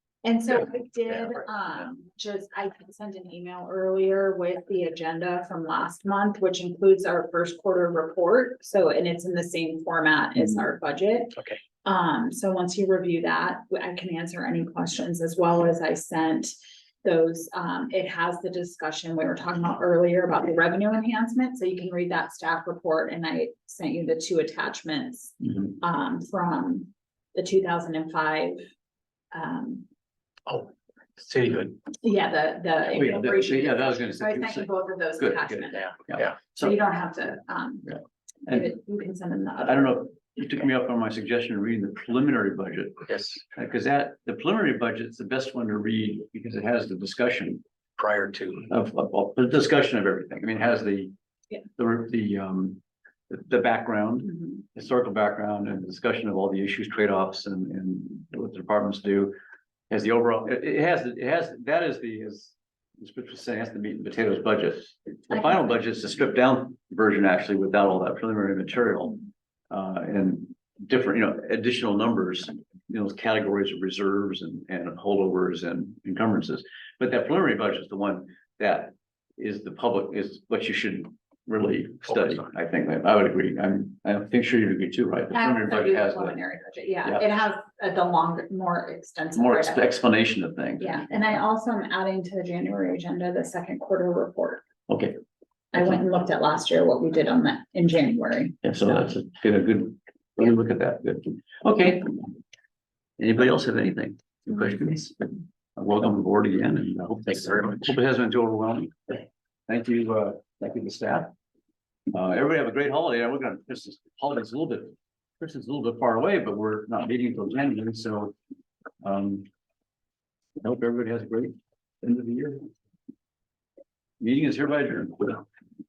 And so Yeah. I did, um, just, I had sent an email earlier with the agenda from last month, which includes our first quarter report. So, and it's in the same format as our budget. Mm-hmm. Okay. Um, so once you review that, I can answer any questions as well as I sent those, um, it has the discussion we were talking about earlier about the revenue enhancement. So you can read that staff report and I sent you the two attachments Mhm. um, from the two thousand and five. Um, oh, city good. yeah, the, the Oh, Yeah, that- incorporation. yeah, that was gonna So I sent you say. both of those Good, good, attachments, Yeah, Yeah. yeah. so you So, don't have to, um, Yeah. give and it, you can send them the I other. don't know, you took me up on my suggestion of reading the preliminary budget, Yes, because that, the preliminary budget's the best one to read because it has the discussion prior to. of, of, of- the discussion of everything. I mean, it has the Yeah. the, the, um, the- the background, Mhm. historical background and discussion of all the issues, trade-offs and, and what the departments do. Has the overall, it, it has, it has, that is the, is, as Rich was saying, that's the meat and potatoes budget. The final budget is the stripped down version actually without all that preliminary material. Uh, and different, you know, additional numbers, you know, categories of reserves and, and holdovers and encumbrances. But that preliminary budget is the one that is the public, is what you should really study, I think, I would agree, I'm, I think sure you'd agree too, right? The I also preliminary do budget the has the preliminary budget, yeah, Yeah. it has uh, the longer, more extensive. more write-up. ex- explanation of things. Yeah, and I also am adding to the January agenda the second quarter report. Okay, I went and looked at last year what we did on that in January. yeah, so that's a, get a good, let me look at that, good, okay. Anybody else have anything, Any questions? Welcome aboard again, and I hope. Thank you very much. Hope it hasn't been too overwhelming. Thank you, uh, thank you to staff. Uh, everybody have a great holiday, we're gonna, this is, holiday's a little bit, Christmas is a little bit far away, but we're not meeting until January, so. Um. I hope everybody has a great end of the year. Meeting is hereby adjourned.